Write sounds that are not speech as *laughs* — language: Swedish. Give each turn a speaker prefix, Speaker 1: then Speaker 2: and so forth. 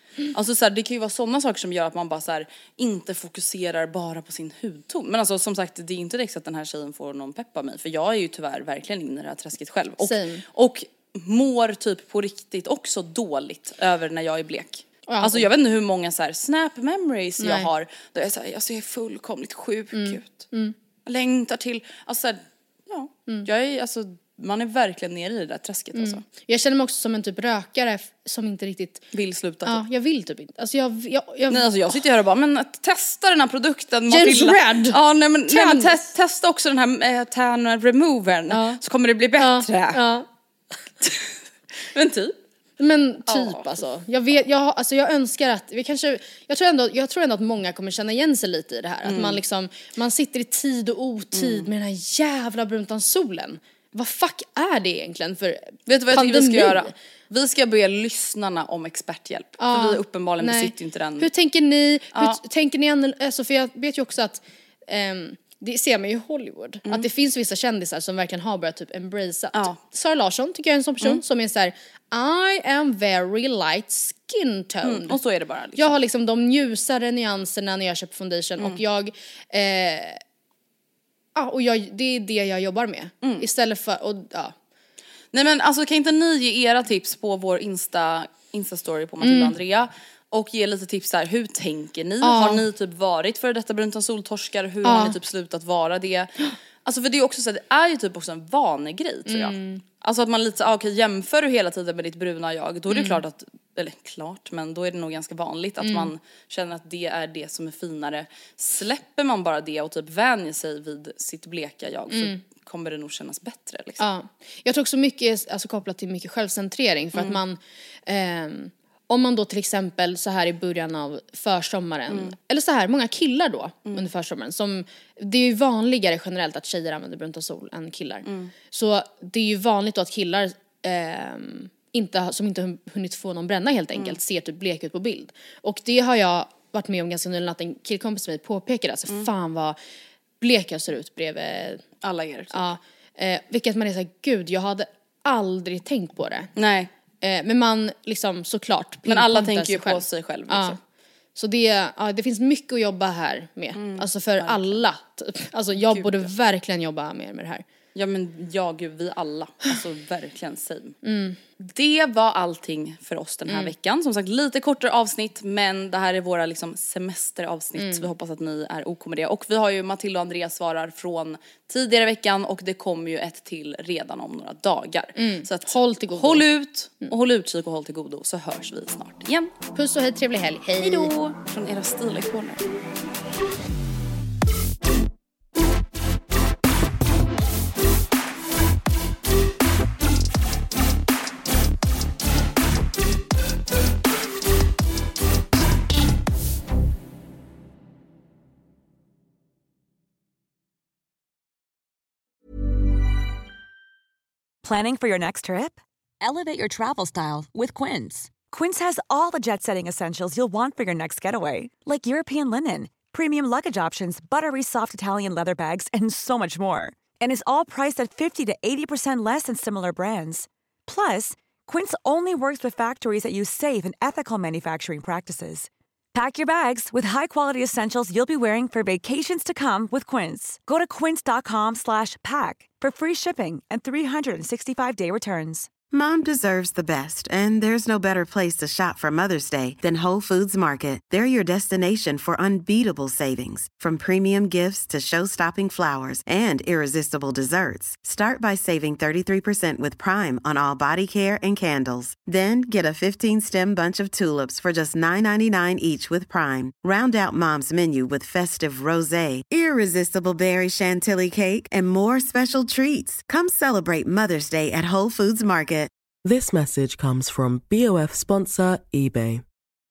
Speaker 1: Alltså så här, det kan ju vara sådana saker som gör att man bara så här, inte fokuserar bara på sin hudton. Men alltså som sagt, det är inte direkt att den här tjejen får någon pepp av mig. För jag är ju tyvärr verkligen inne i det här träsket själv. Och,
Speaker 2: Same.
Speaker 1: och mår typ på riktigt också dåligt över när jag är blek.
Speaker 2: Ja.
Speaker 1: Alltså jag vet inte hur många så här snap memories jag
Speaker 2: Nej. Mm.
Speaker 1: har där jag säger jag ser fullkomligt sjuk ut. Jag längtar till, alltså så här, ja,
Speaker 2: Mm.
Speaker 1: jag är alltså, man är verkligen nere i det där träsket alltså.
Speaker 2: Jag känner mig också som en typ rökare som inte riktigt,
Speaker 1: Vill sluta
Speaker 2: ja
Speaker 1: typ.
Speaker 2: jag vill typ inte. Alltså jag, jag, jag
Speaker 1: Nej alltså jag sitter här och bara, men testa den här produkten
Speaker 2: James. Red.
Speaker 1: Ja nej men, nej, men te testa också den här eh, tan removern
Speaker 2: Ja.
Speaker 1: så kommer det bli bättre.
Speaker 2: Ja. *laughs*
Speaker 1: Men typ.
Speaker 2: Men typ
Speaker 1: Ja.
Speaker 2: alltså. Jag, vet, jag, alltså. jag önskar att, vi kanske, jag tror, ändå, jag tror ändå att många kommer känna igen sig lite i det här. Att
Speaker 1: Mm.
Speaker 2: man liksom, man sitter i tid och otid med den här jävla bruntansolen. Vad fuck är det egentligen för
Speaker 1: Vet du vad jag tycker vi
Speaker 2: pandemi?
Speaker 1: ska göra? Vi ska be lyssnarna om experthjälp.
Speaker 2: Ja,
Speaker 1: För vi uppenbarligen
Speaker 2: nej.
Speaker 1: besitter ju inte den.
Speaker 2: Hur tänker ni,
Speaker 1: Ja.
Speaker 2: hur tänker ni, alltså för jag vet ju också att ehm, det ser man ju i Hollywood, att det finns vissa kändisar som verkligen har börjat typ embracea.
Speaker 1: Mm. Ja.
Speaker 2: Sara Larsson tycker jag är en sån person som är så här: I am very light skin toned.
Speaker 1: Mm, och så är det bara liksom.
Speaker 2: Jag har liksom de ljusare nyanserna när jag köper foundation
Speaker 1: Mm.
Speaker 2: och jag eh, Ja, och jag, det är det jag jobbar med.
Speaker 1: Mm.
Speaker 2: Istället för, och ja.
Speaker 1: Nej men alltså kan inte ni ge era tips på vår Insta, Insta-story på Matilda och Andrea? Och ge lite tips här, hur tänker ni? Har ni typ varit för detta brunta soltorskar? Hur har
Speaker 2: Ja.
Speaker 1: ni typ slutat vara det? Alltså för det är också så det är ju typ också en vanegrej tror jag. Alltså att man lite så, ah, okej jämför du hela tiden med ditt bruna jag, då är det klart att, eller klart, men då är det nog ganska vanligt att man känner att det är det som är finare. Släpper man bara det och typ vänjer sig vid sitt bleka jag så kommer det nog kännas bättre liksom.
Speaker 2: Ja. Jag tror också mycket alltså, kopplat till mycket självcentrering för att man ehm, om man då till exempel så här i början av försommaren, eller så här, många killar då under försommaren som, det är ju vanligare generellt att tjejer använder brunta sol än killar. Så det är ju vanligt då att killar ehm, inte, som inte hunnit få någon bränna helt enkelt ser typ blek ut på bild. Och det har jag varit med om ganska nyligen att en killkompis till mig påpekade, alltså fan vad blek jag ser ut bredvid
Speaker 1: Alla er. Typ.
Speaker 2: Ja, eh, vilket man är såhär, gud jag hade aldrig tänkt på det.
Speaker 1: Nej.
Speaker 2: Eh, men man liksom såklart
Speaker 1: Men alla tänker ju på sig själv
Speaker 2: Ja.
Speaker 1: liksom.
Speaker 2: Så det, ja, det finns mycket att jobba här med. alltså för alla. Typ. Alltså jag
Speaker 1: Mm, Gud,
Speaker 2: borde
Speaker 1: ja.
Speaker 2: verkligen jobba mer med det här.
Speaker 1: Ja men ja gud, vi alla. Alltså verkligen same.
Speaker 2: Mm.
Speaker 1: Det var allting för oss den här veckan. Som sagt lite kortare avsnitt men det här är våra liksom semesteravsnitt.
Speaker 2: Mm.
Speaker 1: Vi hoppas att ni är OK med det. Och vi har ju Matilda och Andreas svarar från tidigare veckan och det kommer ju ett till redan om några dagar. Så att
Speaker 2: Mm. Håll till godo.
Speaker 1: håll ut och håll utkik och håll till godo så hörs vi snart igen.
Speaker 2: Puss och hej, trevlig helg. Hej!
Speaker 1: Hejdå! Från era stilikoner.
Speaker 3: Planning for your next trip? Elevate your travel style with Quince. Quince has all the jet setting essentials you'll want for your next getaway, like European linen, premium luggage options, buttery soft Italian leather bags, and so much more. And is all priced at 50 to 80% less than similar brands. Plus, Quince only works with factories that use safe and ethical manufacturing practices. Pack your bags with high-quality essentials you'll be wearing for vacations to come with Quince. Go to quince.com slash pack for free shipping and 365-day returns.
Speaker 4: Mom deserves the best, and there's no better place to shop for Mother's Day than Whole Foods Market. They're your destination for unbeatable savings, from premium gifts to show-stopping flowers and irresistible desserts. Start by saving 33% with Prime on all body care and candles. Then get a 15-stem bunch of tulips for just $9.99 each with Prime. Round out Mom's menu with festive rosé, irresistible berry chantilly cake, and more special treats. Come celebrate Mother's Day at Whole Foods Market.
Speaker 5: This message comes from BOF sponsor eBay.